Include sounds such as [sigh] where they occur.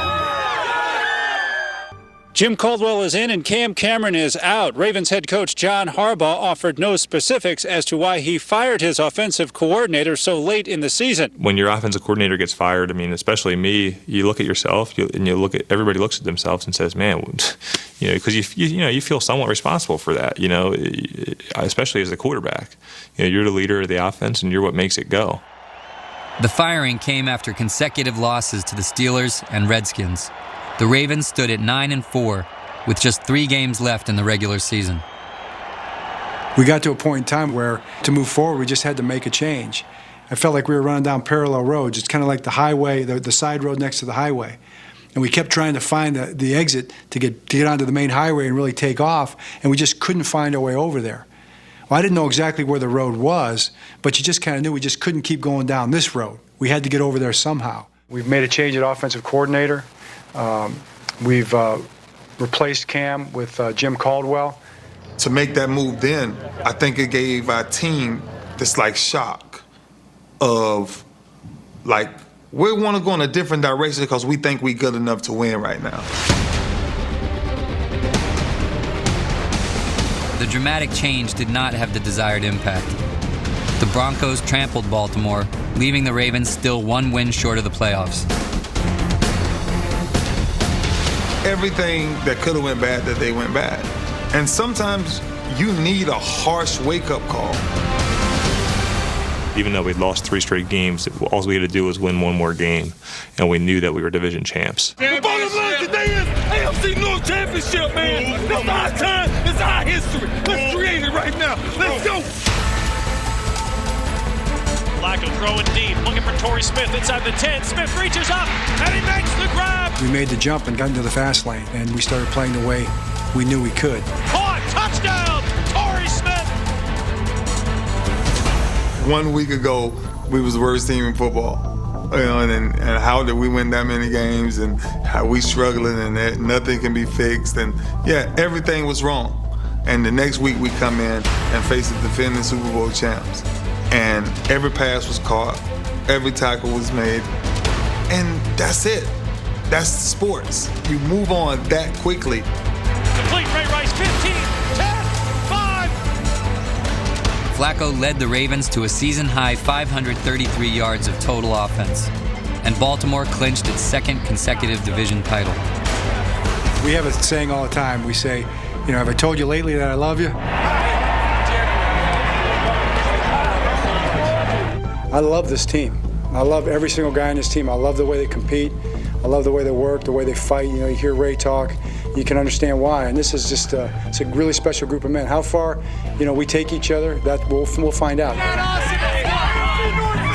Jim Caldwell is in and Cam Cameron is out. Ravens head coach John Harbaugh offered no specifics as to why he fired his offensive coordinator so late in the season. When your offensive coordinator gets fired, I mean, especially me, you look at yourself you, and you look at everybody looks at themselves and says, "Man, [laughs] you know," because you, you you know you feel somewhat responsible for that. You know, especially as the quarterback. You know, you're the leader of the offense and you're what makes it go. The firing came after consecutive losses to the Steelers and Redskins. The Ravens stood at 9 and 4 with just 3 games left in the regular season. We got to a point in time where to move forward we just had to make a change. I felt like we were running down parallel roads. It's kind of like the highway, the, the side road next to the highway. And we kept trying to find the, the exit to get, to get onto the main highway and really take off, and we just couldn't find our way over there. Well, I didn't know exactly where the road was, but you just kind of knew we just couldn't keep going down this road. We had to get over there somehow. We've made a change at offensive coordinator. Um, we've uh, replaced Cam with uh, Jim Caldwell. To make that move then, I think it gave our team this like shock of like we want to go in a different direction because we think we're good enough to win right now. The dramatic change did not have the desired impact. The Broncos trampled Baltimore, leaving the Ravens still one win short of the playoffs. Everything that could have went bad that they went bad. And sometimes you need a harsh wake-up call. Even though we'd lost three straight games, all we had to do was win one more game, and we knew that we were division champs. The bottom line today is AFC North Championship, man. It's our time. It's our history. Let's create it right now. Let's go. Flacco throwing deep, looking for Torrey Smith inside the 10. Smith reaches up, and he makes the grab. We made the jump and got into the fast lane, and we started playing the way we knew we could. Caught, touchdown, Torrey Smith. One week ago, we was the worst team in football. You know, and, and how did we win that many games and how we struggling and that nothing can be fixed and yeah, everything was wrong. And the next week we come in and face the defending Super Bowl champs. And every pass was caught, every tackle was made, and that's it. That's sports. You move on that quickly. Complete Ray Rice 15, 10, 5. Flacco led the Ravens to a season high 533 yards of total offense, and Baltimore clinched its second consecutive division title. We have a saying all the time. We say, you know, have I told you lately that I love you? I love this team. I love every single guy in this team. I love the way they compete. I love the way they work, the way they fight. You know, you hear Ray talk, you can understand why. And this is just a, it's a really special group of men. How far, you know, we take each other, that we'll, we'll find out.